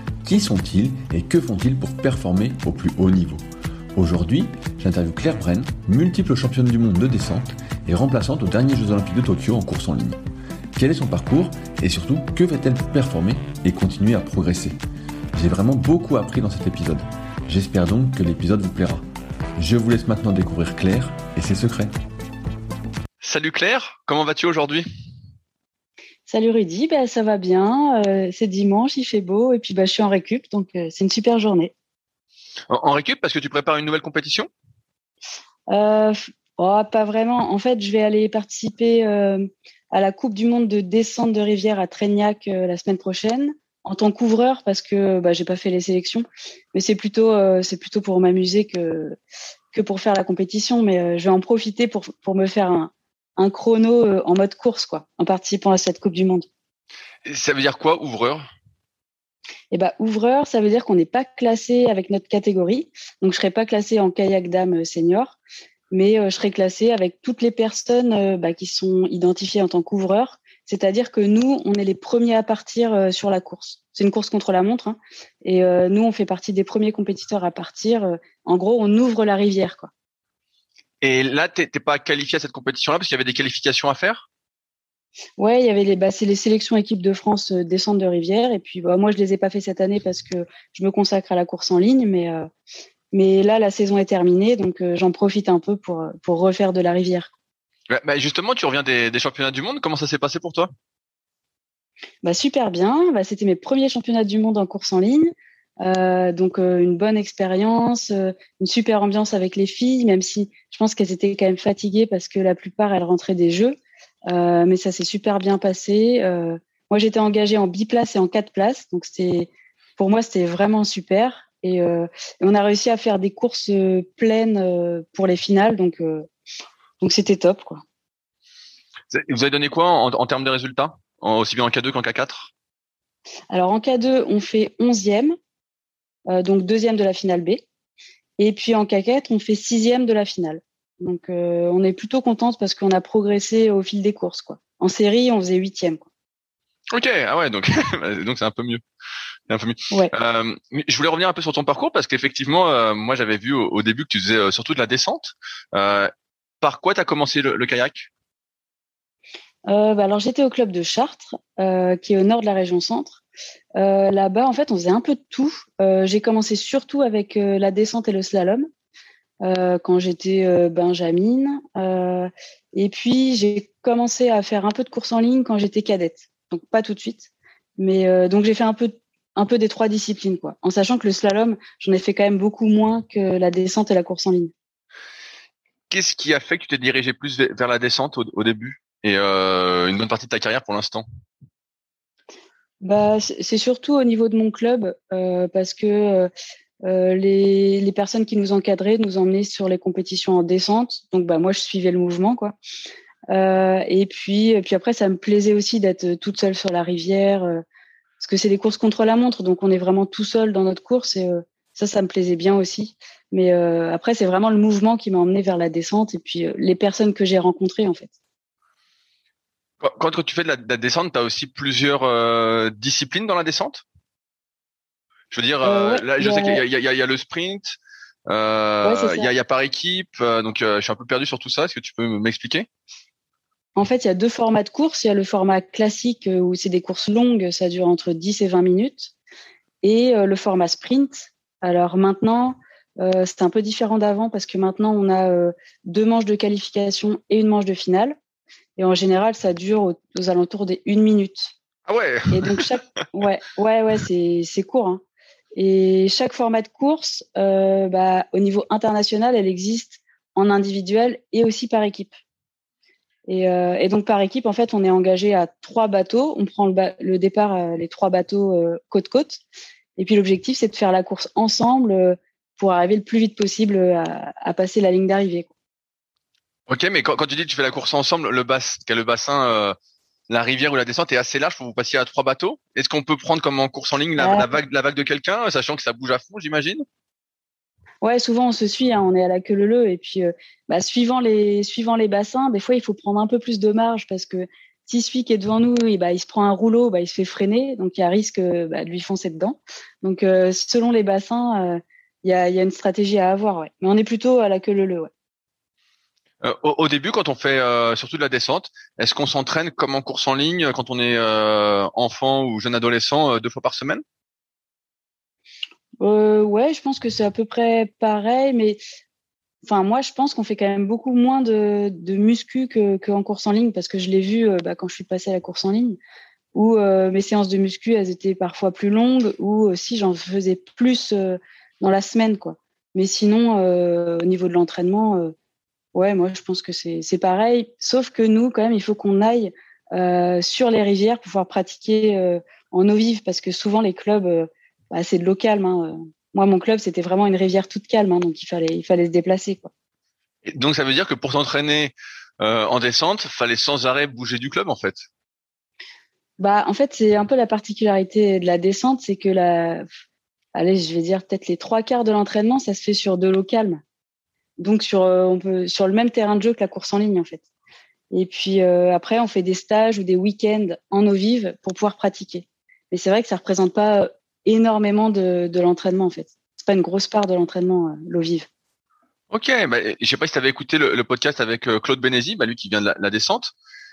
Qui sont-ils et que font-ils pour performer au plus haut niveau? Aujourd'hui, j'interviewe Claire Bren, multiple championne du monde de descente et remplaçante aux derniers Jeux Olympiques de Tokyo en course en ligne. Quel est son parcours et surtout que fait-elle pour performer et continuer à progresser? J'ai vraiment beaucoup appris dans cet épisode. J'espère donc que l'épisode vous plaira. Je vous laisse maintenant découvrir Claire et ses secrets. Salut Claire, comment vas-tu aujourd'hui? Salut Rudy, bah, ça va bien. Euh, c'est dimanche, il fait beau et puis bah, je suis en récup, donc euh, c'est une super journée. En, en, récup parce que tu prépares une nouvelle compétition? Euh, oh, Pas vraiment. En fait, je vais aller participer euh, à la Coupe du Monde de descente de rivière à Trégnac euh, la semaine prochaine en tant qu'ouvreur parce que bah, j'ai pas fait les sélections, mais c'est plutôt c'est plutôt pour m'amuser que que pour faire la compétition. Mais je vais en profiter pour pour me faire un, un chrono en mode course, quoi, en participant à cette Coupe du Monde. Ça veut dire quoi, ouvreur? Eh ben, ouvreur, ça veut dire qu'on n'est pas classé avec notre catégorie. Donc, je serai pas classé en kayak dame senior, mais euh, je serai classé avec toutes les personnes euh, bah, qui sont identifiées en tant qu'ouvreur. C'est-à-dire que nous, on est les premiers à partir euh, sur la course. C'est une course contre la montre, hein, et nous, on fait partie des premiers compétiteurs à partir. en gros, on ouvre la rivière, quoi. Et là, t'es pas qualifié à cette compétition-là parce qu'il y avait des qualifications à faire? Ouais, il y avait les, bah, c'est les sélections équipes de France euh, descente de rivière. Et puis, bah, moi, je les ai pas fait cette année parce que je me consacre à la course en ligne. Mais, euh, mais là, la saison est terminée, donc euh, j'en profite un peu pour, pour refaire de la rivière. Bah, justement, tu reviens des, championnats du monde. Comment ça s'est passé pour toi? Bah, Super bien. Bah, C'était mes premiers championnats du monde en course en ligne. Euh, donc euh, une bonne expérience, euh, une super ambiance avec les filles, même si je pense qu'elles étaient quand même fatiguées parce que la plupart elles rentraient des jeux, mais ça s'est super bien passé. moi j'étais engagée en biplace et en quatre places, donc pour moi c'était vraiment super. Et, et, on a réussi à faire des courses pleines pour les finales, donc donc c'était top quoi. Vous avez donné quoi en, en termes de résultats, aussi bien en K2 qu'en K4 alors en K2, on fait 11e, euh, donc deuxième de la finale B. Et puis en caquette, on fait sixième de la finale. Donc euh, on est plutôt contente parce qu'on a progressé au fil des courses. Quoi. En série, on faisait huitième. Quoi. Ok, ah ouais, donc donc c'est un peu mieux. Un peu mieux. Ouais. Euh, je voulais revenir un peu sur ton parcours parce qu'effectivement, euh, moi j'avais vu au, au, début que tu faisais euh, surtout de la descente. Euh, par quoi tu as commencé le, kayak? Bah Alors j'étais au club de Chartres, qui est au nord de la région centre. Euh, Là-bas, en fait, on faisait un peu de tout. Euh, j'ai commencé surtout avec euh, la descente et le slalom euh, quand j'étais euh, benjamine. et puis, j'ai commencé à faire un peu de course en ligne quand j'étais cadette. Donc, pas tout de suite. Mais donc, j'ai fait un peu un peu des trois disciplines, quoi. En sachant que le slalom, j'en ai fait quand même beaucoup moins que la descente et la course en ligne. Qu'est-ce qui a fait que tu t'es dirigé plus vers la descente au, début et euh, une bonne partie de ta carrière pour l'instant? Bah, c'est surtout au niveau de mon club euh, parce que euh, les, les, personnes qui nous encadraient nous emmenaient sur les compétitions en descente. Donc bah moi je suivais le mouvement quoi. Et puis puis après ça me plaisait aussi d'être toute seule sur la rivière parce que c'est des courses contre la montre donc on est vraiment tout seul dans notre course et ça ça me plaisait bien aussi. Mais euh, après c'est vraiment le mouvement qui m'a emmené vers la descente et puis les personnes que j'ai rencontrées en fait. Quand, quand tu fais de la, de la descente, tu as aussi plusieurs euh, disciplines dans la descente? Je veux dire, euh, ouais, là, je sais qu'il y, y, y, a le sprint, euh, ouais, il, y a, il y a par équipe, euh, donc je suis un peu perdu sur tout ça. Est-ce que tu peux m'expliquer? En fait, il y a deux formats de course. Il y a le format classique où c'est des courses longues, ça dure entre 10 et 20 minutes, et le format sprint. Alors maintenant, euh, c'est un peu différent d'avant parce que maintenant on a euh, deux manches de qualification et une manche de finale. Et en général, ça dure aux, aux alentours des une minute. Ah ouais. Et donc chaque, ouais, ouais, ouais, c'est c'est court. Hein. Et chaque format de course, euh, bah, au niveau international, elle existe en individuel et aussi par équipe. Et, euh, et donc par équipe, en fait, on est engagé à trois bateaux. On prend le, le départ, euh, les trois bateaux euh, côte côte. Et puis l'objectif, c'est de faire la course ensemble euh, pour arriver le plus vite possible à, à passer la ligne d'arrivée. Ok, mais quand, quand, tu dis que tu fais la course ensemble, le, bas, le bassin, euh, la rivière ou la descente est assez large pour vous passer à trois bateaux? Est-ce qu'on peut prendre comme en course en ligne la, la vague, la vague de quelqu'un, sachant que ça bouge à fond, j'imagine? Ouais, souvent on se suit, hein, on est à la queue leu leu et puis bah, suivant les suivant les bassins, des fois il faut prendre un peu plus de marge parce que si celui qui est devant nous, et bah, il se prend un rouleau, bah, il se fait freiner, donc il y a risque bah, de lui foncer dedans. Donc selon les bassins, il y a, y, a, une stratégie à avoir, ouais. Mais on est plutôt à la queue leu ouais. Euh, au, début, quand on fait euh, surtout de la descente, est-ce qu'on s'entraîne comme en course en ligne quand on est euh, enfant ou jeune adolescent deux fois par semaine? Ouais, je pense que c'est à peu près pareil, mais enfin moi, je pense qu'on fait quand même beaucoup moins de, de muscu que qu'en course en ligne parce que je l'ai vu bah, quand je suis passée à la course en ligne où mes séances de muscu elles étaient parfois plus longues ou si j'en faisais plus dans la semaine quoi. Mais sinon, au niveau de l'entraînement Ouais, moi je pense que c'est pareil. Sauf que nous, quand même, il faut qu'on aille euh, sur les rivières pour pouvoir pratiquer euh, en eau vive, parce que souvent les clubs, euh, bah, c'est de l'eau calme. Hein. Moi, mon club, c'était vraiment une rivière toute calme, hein, donc il fallait, il fallait se déplacer. Quoi. donc ça veut dire que pour s'entraîner en descente, fallait sans arrêt bouger du club, en fait? Bah, en fait, c'est un peu la particularité de la descente, c'est que la, allez, je vais dire peut-être les trois quarts de l'entraînement, ça se fait sur de l'eau calme donc sur euh, on peut sur le même terrain de jeu que la course en ligne en fait. Et puis euh, après on fait des stages ou des week-ends en eau vive pour pouvoir pratiquer. Mais c'est vrai que ça représente pas énormément de, de l'entraînement en fait. C'est pas une grosse part de l'entraînement euh, l'eau vive. Ok, bah, je sais pas si tu avais écouté le, podcast avec Claude Benesi, bah, lui qui vient de la descente.